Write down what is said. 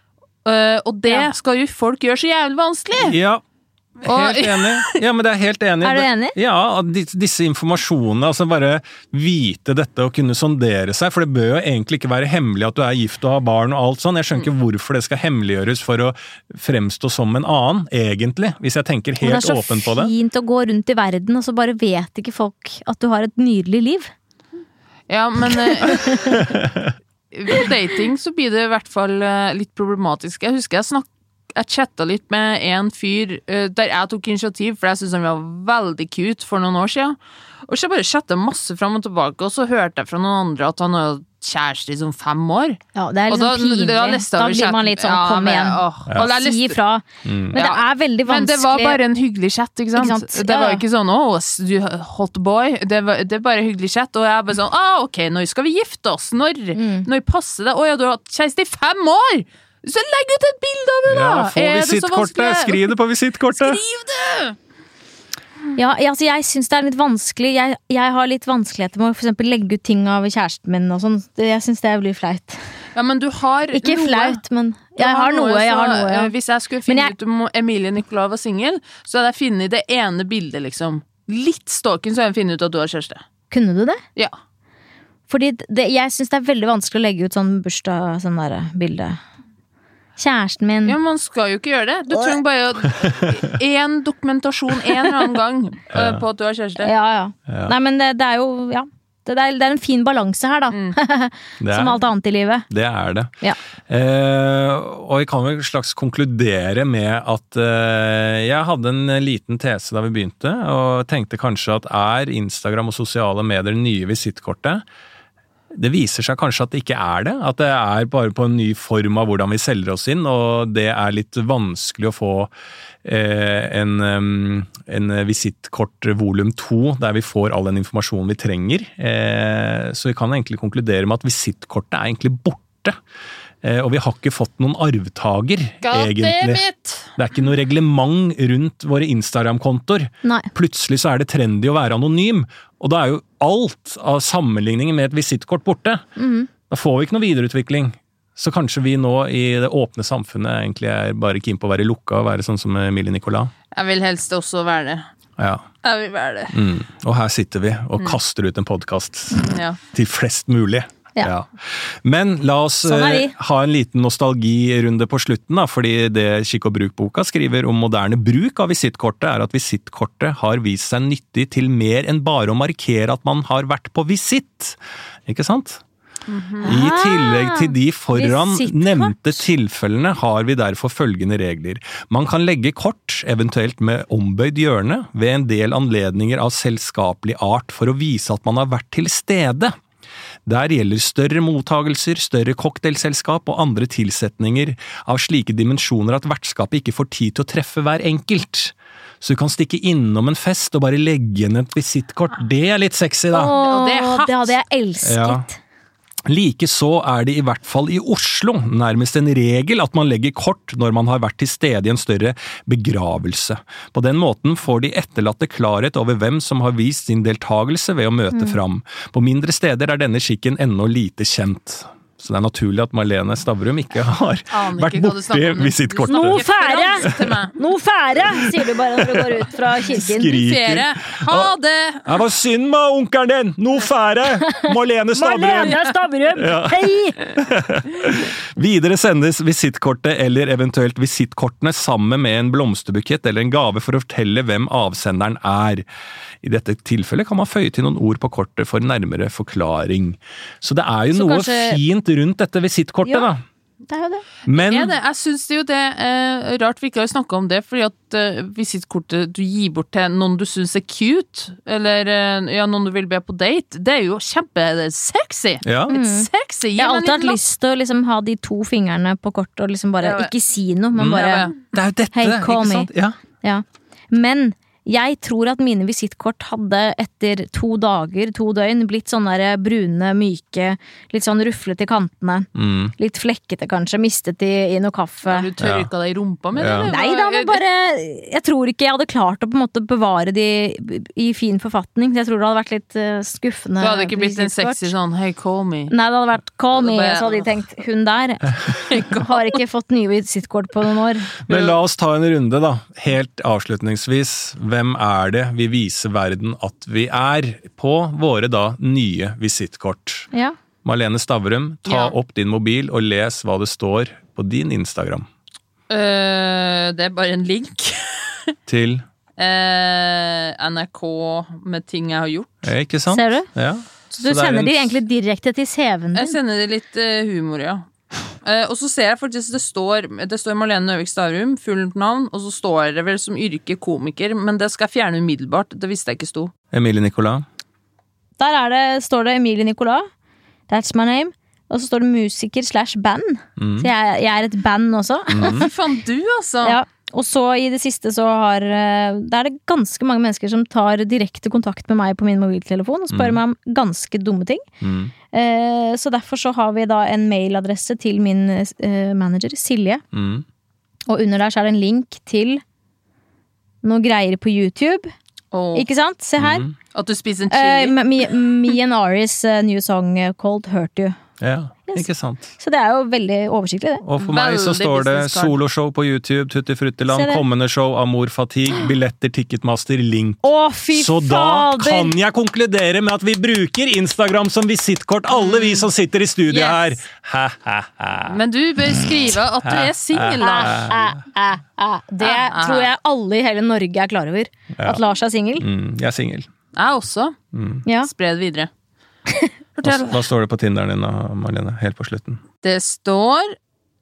Eh, og det Ja. skal jo folk gjøre så jævlig vanskelig! ja. Og- Helt enig. Ja, men det er helt enig. Er du enig? Ja, at dis- disse informasjonene, altså bare vite dette og kunne sondere seg, for det bør jo egentlig ikke være hemmelig at du er gift og har barn og alt sånn. Jeg skjønner ikke Mm. hvorfor det skal hemmeliggjøres for å fremstå som en annen, egentlig, hvis jeg tenker Men helt det er åpen på så det. fint å gå rundt i verden, og så bare vet ikke folk at du har et nydelig liv. Ja, men eh, På dating så blir det i hvert fall eh, litt problematisk. Jeg husker jeg snakk jeg chatta litt med en fyr eh, der jeg tok initiativ, for jeg syntes han var veldig cute for noen år siden. Og så bare chatta jeg masse fram og tilbake, og så hørte jeg fra noen andre at han hadde kjæreste i sånn fem år. Ja, det Og er liksom da- pinlig. da leste jeg Da over blir man chatten. litt sånn Ja, Mm. kom men, igjen, åh. Og da leste- si ifra. Men det Ja. er veldig vanskelig. Men det var bare en hyggelig chat, ikke sant? Ikke sant? Det Ja, var ja. ikke sånn 'å, s- du hot boy'. Det, var, det er bare hyggelig chat. Og jeg er bare sånn 'ah, ok, når skal vi gifte oss? Når, Mm. når passer det?' 'Å ja, du har hatt kjæreste i fem år!' Så legg ut et bilde av henne, da! Ja, få Er det så visittkortet! vanskelig? Skriv det på visittkortet! Skriv det! Ja, jeg- altså jeg syns det er litt vanskelig. Jeg, jeg har litt vanskeligheter med å for eksempel legge ut ting av kjæresten min og sånn. Jeg syns det blir flaut. Ja, men du har Ikke noe. flaut, men Du jeg har noe, jeg så, har noe. eh, Ja. Hvis jeg skulle finne Men jeg- ut om Emilie Nicolai var singel, så hadde jeg funnet det ene bildet, liksom. Litt stalking, så hadde jeg funnet ut at du har kjæreste. Kunne du det? Ja. Fordi det, jeg syns det er veldig vanskelig å legge ut sånn bursdag, sånn derre bilde. Kjæresten min. Mm. Ja, man skal jo ikke gjøre det. Du trenger bare én dokumentasjon en eller annen gang eh, på at du har kjæreste. Ja, ja. Nei, men det, det er jo Ja. Det, det, er, det er en fin balanse her, da. Mm. Det Som er alt annet i livet. det. Er det. Ja. Eh, og jeg kan vel slags konkludere med at eh, jeg hadde en liten tese da vi begynte, og tenkte kanskje at er Instagram og sosiale medier det nye visittkortet? Det viser seg kanskje at det ikke er det. At det er bare på en ny form av hvordan vi selger oss inn, og det er litt vanskelig å få eh, en, em, en visittkort volum to, der vi får all den informasjonen vi trenger. Eh, så vi kan egentlig konkludere med at visittkortet er egentlig borte. Eh, og vi har ikke fått noen arvtaker, egentlig. Goddammit! Det er ikke noe reglement rundt våre Instagram-kontoer. Nei. Plutselig så er det trendy å være anonym, og da er jo alt av sammenligninger med et visittkort borte. Da får vi ikke noe videreutvikling. Så kanskje vi nå i det åpne samfunnet egentlig er bare keen på å være lukka og være sånn som Emilie Nicolas. Jeg vil helst også være det. Ja. Jeg vil være det. Mm. Og her sitter vi og kaster ut en podkast Ja. til flest mulig. Ja. Men la oss Sånn er eh, vi. ha en liten nostalgirunde på slutten, da, fordi det Kikk og bruk-boka skriver om moderne bruk av visittkortet, er at visittkortet har vist seg nyttig til mer enn bare å markere at man har vært på visitt. Ikke sant? Mhm. I tillegg til de foran Visittkort. nevnte tilfellene har vi derfor følgende regler. Man kan legge kort, eventuelt med ombøyd hjørne, ved en del anledninger av selskapelig art for å vise at man har vært til stede. Der gjelder større mottagelser, større cocktailselskap og andre tilsetninger av slike dimensjoner at vertskapet ikke får tid til å treffe hver enkelt. Så du kan stikke innom en fest og bare legge igjen et visittkort. Det er litt sexy, da. Åh, det er hatt. det hadde jeg elsket. Likeså er det i hvert fall i Oslo nærmest en regel at man legger kort når man har vært til stede i en større begravelse. På den måten får de etterlatte klarhet over hvem som har vist sin deltakelse ved å møte Mm. fram. På mindre steder er denne skikken ennå lite kjent. Så det er naturlig at Marlene Stavrum ikke har Aner vært ikke hva du snakker borti om. visittkortet. Nå Du snakker fære! fransk til meg. Noe fære, sier du bare når du går ut fra kirken. Skriker. Ferie. Ha det! Det var synd med onkelen din! Noe fære! Marlene Stavrum! Marlene Stavrum, hei! Videre sendes visittkortet eller eventuelt visittkortene sammen med en blomsterbukett eller en gave for å fortelle hvem avsenderen er. I dette tilfellet kan man føye til noen ord på kortet for nærmere forklaring. Så det er jo Så noe kanskje- fint rundt dette visittkortet, Ja. da. Det er jo det. Men Er det? Jeg syns det er jo det eh, rart vi ikke har snakka om det, fordi at eh, visittkortet du gir bort til noen du syns er cute, eller eh, ja, noen du vil be på date, det er jo kjempesexy! ja. Mm. Sexy! Gi Jeg har meg en alltid hatt liten lapp. lyst til å liksom ha de to fingrene på kortet og liksom bare Ja, ja. ikke si noe, men Mm, bare ja, ja. Det er jo dette, Hey, call ikke me. sant? Ja. Ja. Men jeg tror at mine visittkort hadde etter to dager, to døgn, blitt sånn der brune, myke, litt sånn ruflete i kantene. Mm. Litt flekkete, kanskje. Mistet i, i noe kaffe. Har du tørka deg i rumpa med Ja. det? eller? Nei da, men bare Jeg tror ikke jeg hadde klart å på en måte bevare de i fin forfatning. Jeg tror det hadde vært litt eh, skuffende. Du hadde ikke blitt en visittkort. sexy sånn hey, call me. Nei, det hadde vært call Det me, bare- så hadde de tenkt hun der har ikke fått nye visittkort på noen år. Men la oss ta en runde, da. Helt avslutningsvis. Hvem er det vi viser verden at vi er, på våre da nye visittkort? Ja. Marlene Stavrum, ta Ja. opp din mobil og les hva det står på din Instagram Eh, det er bare en link. til Eh, NRK med ting jeg har gjort. Eh, Ikke sant? Ser du? Ja. Så du det er sender en- de egentlig direkte til CV-en Jeg din. sender det litt eh, humor, ja. Eh, og så ser jeg faktisk det står, det står Marlene Nøvik Stavrum, fullt navn, og så står det vel som yrke komiker, men det skal jeg fjerne umiddelbart. Det visste jeg ikke sto. Emilie Nicolas. Der er det, står det Emilie Nicolas. That's my name. Og så står det musiker slash band. Så jeg, jeg er et band også. Å, fy faen, du, altså! Mhm. Ja. Og så i det siste så har eh, Da er det ganske mange mennesker som tar direkte kontakt med meg på min mobiltelefon og spør meg om ganske dumme ting. Mm. Eh, Så derfor så har vi da en mailadresse til min eh, manager, Silje. Mm. Og under der så er det en link til noe greier på YouTube. Og Ikke sant? Se her. at du spiser en Eh, Mhm. chili. me, me- me and Ari's eh, new song eh, called Hurt You. Ja, Yes. ikke sant. Så det er jo veldig oversiktlig, det. Og for meg så Veldig står det business card. soloshow på YouTube, Tutti Frutteland, Se det. kommende show, Amor Fatigue, billetter, Ticketmaster, link. Å, fy Så da fader! kan jeg konkludere med at vi bruker Instagram som visittkort, alle Mm. vi som sitter i studio her. Yes. Eh, Ha-ha-ha. Men du bør skrive at du er singel, Lars. Æ, æ, æ. Det Æ, æ. tror jeg alle i hele Norge er klar over. At Lars er singel. Mm, jeg er singel. Jeg også. Ja. Spre det videre. Hva, Fortell. hva står det på Tinderen din, da, Marlene? Helt på slutten. Det står